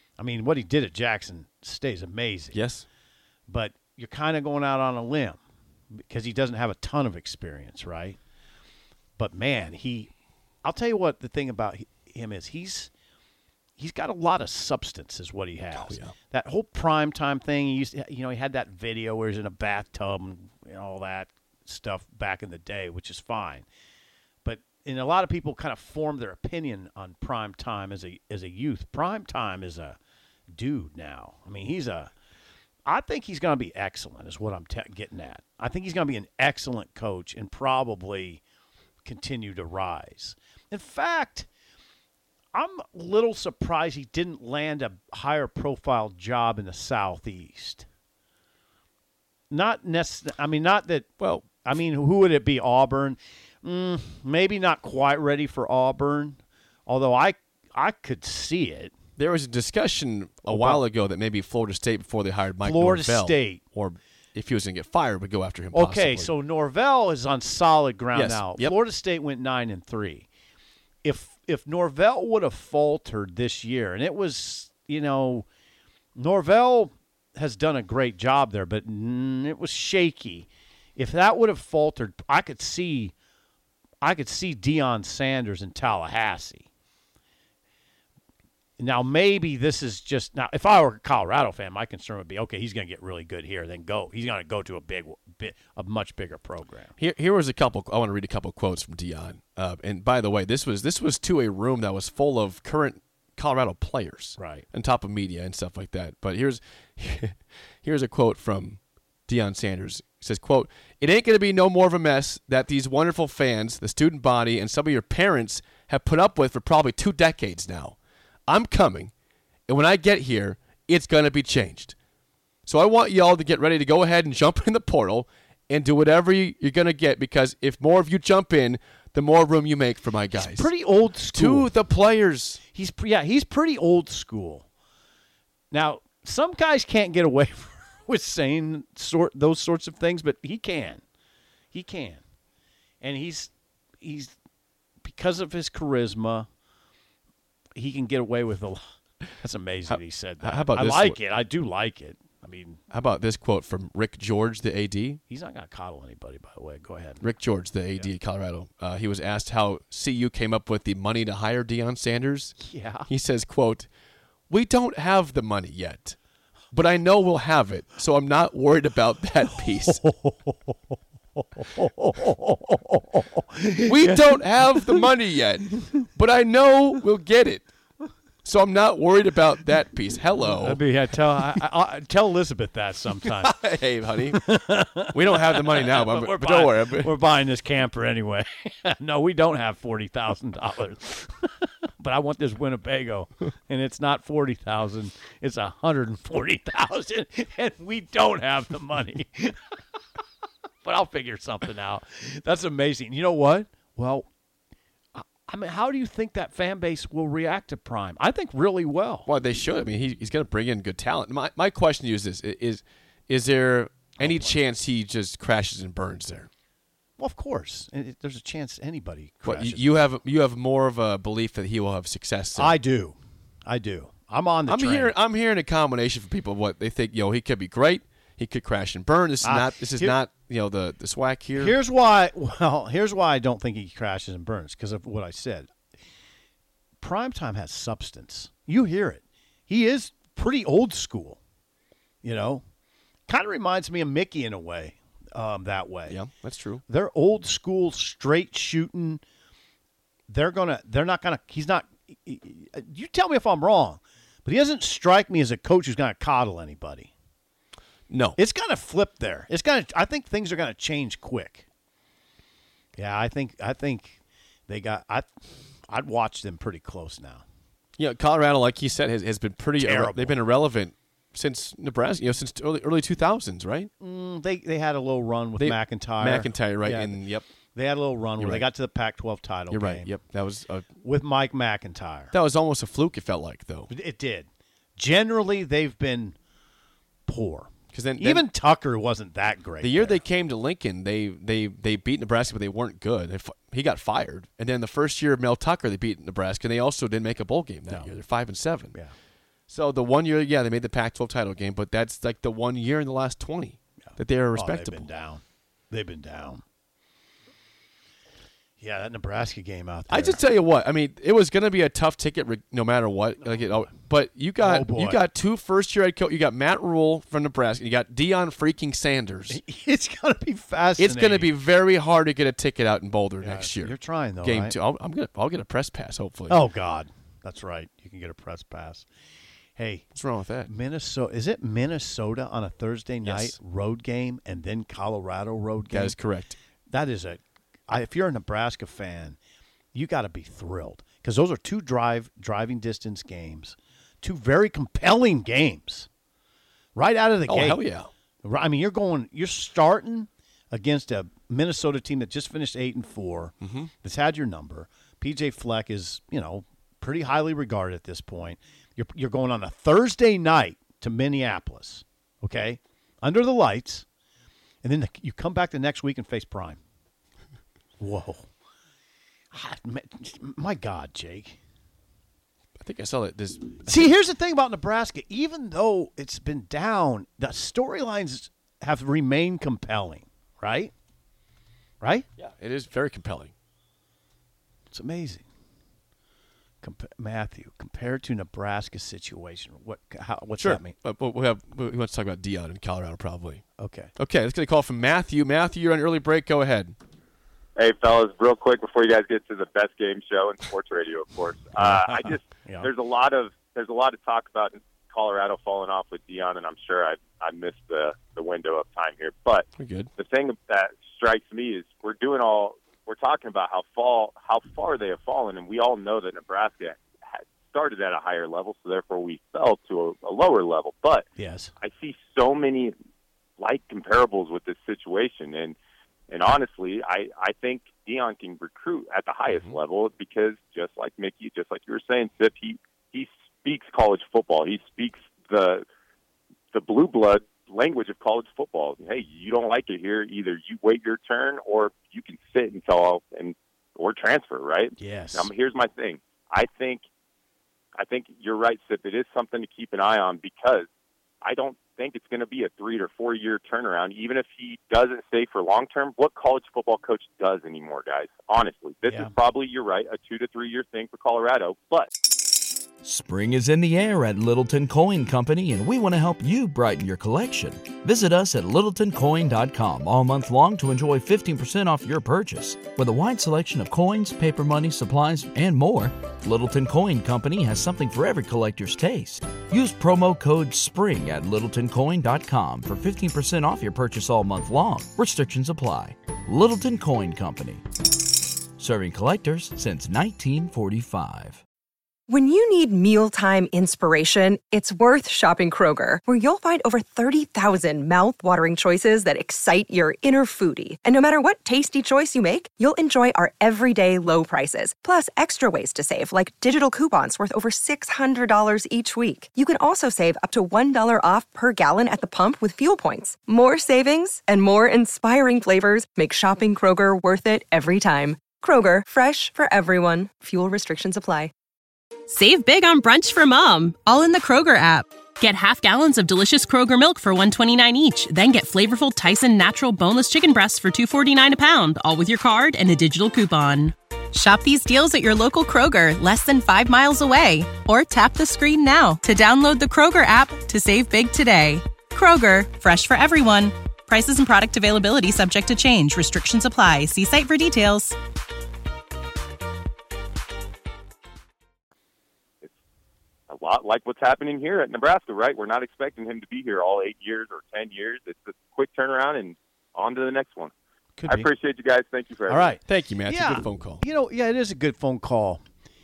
I mean, what he did at Jackson stays amazing. Yes. But you're kind of going out on a limb because he doesn't have a ton of experience, right? But man, he. I'll tell you what the thing about h- him is he's he's got a lot of substance is what he has. yeah. That whole prime time thing, he used to, you know, he had that video where he's in a bathtub and all that stuff back in the day, which is fine. But and a lot of people kind of form their opinion on prime time as a as a youth. Prime time is a dude now. I mean, he's a I think he's going to be excellent is what I'm te- getting at. I think he's going to be an excellent coach and probably continue to rise. In fact, I'm a little surprised he didn't land a higher profile job in the Southeast. Not necessarily, I mean, not that, well, I mean, who would it be? Auburn? Mm, maybe not quite ready for Auburn, although I, I could see it. There was a discussion a while ago that maybe Florida State before they hired Mike Florida Norvell, State. or if he was going to get fired, would go after him. Okay, possibly. so Norvell is on solid ground Yes, now. yep. Florida State went nine and three. If if Norvell would have faltered this year, and it was you know, Norvell has done a great job there, but mm, it was shaky. If that would have faltered, I could see, I could see Deion Sanders in Tallahassee. Now maybe this is just now. If I were a Colorado fan, my concern would be, okay, he's going to get really good here, then go. He's going to go to a big, bi- a much bigger program. Here, here was a couple. I want to read a couple quotes from Dion. Uh, and by the way, this was this was to a room that was full of current Colorado players, Right. on top of media and stuff like that. But here's Here's a quote from Deion Sanders. He says, quote, It ain't going to be no more of a mess that these wonderful fans, the student body, and some of your parents have put up with for probably two decades now. I'm coming, and when I get here, it's going to be changed. So I want y'all to get ready to go ahead and jump in the portal and do whatever you- you're going to get because if more of you jump in, the more room you make for my guys. Pretty old school. to the players. He's pre- yeah, he's pretty old school. Now, some guys can't get away with saying sort those sorts of things, but he can. He can. And he's he's because of his charisma, he can get away with a lot. That's amazing that he said that. how about I this like one? it. I do like it. I mean, How about this quote from Rick George, the AD? he's not going to coddle anybody, by the way. Go ahead. Rick George, the AD at Colorado, uh, he was asked how CU came up with the money to hire Deion Sanders. Yeah. He says, quote, We don't have the money yet, but I know we'll have it, so I'm not worried about that piece. we don't have the money yet, but I know we'll get it, so I'm not worried about that piece. Hello. That'd be, yeah, tell I, I, I, tell Elizabeth that sometime. hey, honey. We don't have the money now, but, we're but buying, don't worry. I'm- We're buying this camper anyway. no, we don't have forty thousand dollars. but I want this Winnebago, and it's not forty thousand; it's a hundred and forty thousand, and we don't have the money. but I'll figure something out. That's amazing. You know what? Well, I- I mean, how do you think that fan base will react to Prime? I think really well. Well, they should. I mean, he, he's going to bring in good talent. My, my question to you is this: i- is is there any chance he just crashes and burns there? Well, of course, And it- there's a chance anybody. What, you, crashes. you have you have more of a belief that he will have success. there. I do, I do. I'm on the I'm train. hearing I'm hearing a combination from people of what they think. You know, he could be great. He could crash and burn. This is Ah, not this is here- not you know the the swag here. Here's why. Well, here's why I don't think he crashes and burns because of what I said. Primetime has substance. You hear it. He is pretty old school. You know, kind of reminds me of Mickey in a way. Um, that way. yeah, that's true. They're old school, straight shooting. They're gonna. They're not gonna. He's not. You tell me if I'm wrong, but he doesn't strike me as a coach who's gonna coddle anybody. No, It's gonna flip there. It's gonna. I think things are gonna change quick. Yeah, I think. I think they got. I. I'd watch them pretty close now. you know, Colorado, like he said, has, has been pretty. irre- Terrible. they've been irrelevant since Nebraska. You know, since early early 2000s, right? Mm, They they had a little run with They- McIntyre. McIntyre, right? Yeah, and yep, they had a little run where You're they right. got to the Pac-12 title. you're game right. Yep, that was a, With Mike McIntyre, that was almost a fluke. It felt like though. it did. Generally, they've been poor. 'Cause then- even then- Tucker wasn't that great. The year there. they came to Lincoln, they they they beat Nebraska, but they weren't good. They, f- he got fired, and then the first year of Mel Tucker, they beat Nebraska, and they also didn't make a bowl game that year. They're five and seven. Yeah. So the one year, yeah, they made the Pac-12 title game, but that's like the one year in the last twenty that they are Oh, respectable. they've been down. They've been down. Yeah, that Nebraska game out there. I just tell you what, I mean, it was going to be a tough ticket re- no matter what. Like it, but you Oh, got boy. you got two first year head coach. You got Matt Rule from Nebraska. You got Dion freaking Sanders. It's gonna be fascinating. It's going to be very hard to get a ticket out in Boulder next year. You're trying though. game right? two. I'll, I'm gonna I'll get a press pass hopefully. Oh God, that's right. You can get a press pass. Hey, What's wrong with that? Minnesota. Is it Minnesota on a Thursday night Yes. road game and then Colorado road game? That is correct. That is a. I, if you're a Nebraska fan, you got to be thrilled because those are two drive driving distance games, two very compelling games, right out of the Oh gate. hell yeah! Right- I mean, you're going, you're starting against a Minnesota team that just finished eight and 4 Mm-hmm. that's had your number. PJ Fleck is, you know, pretty highly regarded at this point. You're you're going on a Thursday night to Minneapolis, okay, under the lights, and then the, you come back the next week and face Prime. Whoa, Ah, ma- my God, Jake. I think I saw that. This See, here's the thing about Nebraska. Even though it's been down, the storylines have remained compelling, right? Right? yeah, it is very compelling. It's amazing. Compa- Matthew, compared to Nebraska's situation, what? How, what's that mean? but, but we have we want to talk about Dion in Colorado probably. Okay. Okay, let's get a call from Matthew. Matthew, you're on early break. Go ahead. Hey, fellas, real quick before you guys get to the best game show in sports radio, of course. Uh, I just Yeah. there's a lot of there's a lot of talk about Colorado falling off with Dion, and I'm sure I I missed the the window of time here. But We're good. the thing that strikes me is we're doing all we're talking about how fall how far they have fallen, and we all know that Nebraska had started at a higher level, so therefore we fell to a, a lower level. But Yes. I see so many like comparables with this situation, and and honestly, I I think Dion can recruit at the highest level because just like Mickey, just like you were saying, Sip, he he speaks college football. He speaks the the blue blood language of college football. Hey, you don't like it here, either you wait your turn or you can sit until and or transfer, right? Yes. Now, here's my thing. I think, I think you're right, Sip. It is something to keep an eye on because I don't think it's going to be a three to four year turnaround. Even if he doesn't stay for long term, what college football coach does anymore, guys? Honestly, this Yeah. is probably you're right, a two to three year thing for Colorado. But Spring is in the air at Littleton Coin Company, and we want to help you brighten your collection. Visit us at littletoncoin.com all month long to enjoy 15% off your purchase. With a wide selection of coins, paper money, supplies, and more, Littleton Coin Company has something for every collector's taste. Use promo code SPRING at littletoncoin.com for 15% off your purchase all month long. Restrictions apply. Littleton Coin Company, serving collectors since 1945. When you need mealtime inspiration, it's worth shopping Kroger, where you'll find over 30,000 mouthwatering choices that excite your inner foodie. And no matter what tasty choice you make, you'll enjoy our everyday low prices, plus extra ways to save, like digital coupons worth over $600 each week. You can also save up to $1 off per gallon at the pump with fuel points. More savings and more inspiring flavors make shopping Kroger worth it every time. Kroger, fresh for everyone. Fuel restrictions apply. Save big on brunch for mom, all in the Kroger app. Get half gallons of delicious Kroger milk for 129 each, then get flavorful Tyson natural boneless chicken breasts for 249 a pound, all with your card and a digital coupon. Shop these deals at your local Kroger, less than 5 miles away, or tap the screen now to download the Kroger app to save big today. Kroger, fresh for everyone. Prices and product availability subject to change. Restrictions apply. See site for details. a lot like what's happening here at Nebraska, right? We're not expecting him to be here all eight years or ten years. It's a quick turnaround and on to the next one. Could I be. appreciate you guys. Thank you for All having me. right. Thank you, man. It's a good phone call. You know, yeah, it is a good phone call.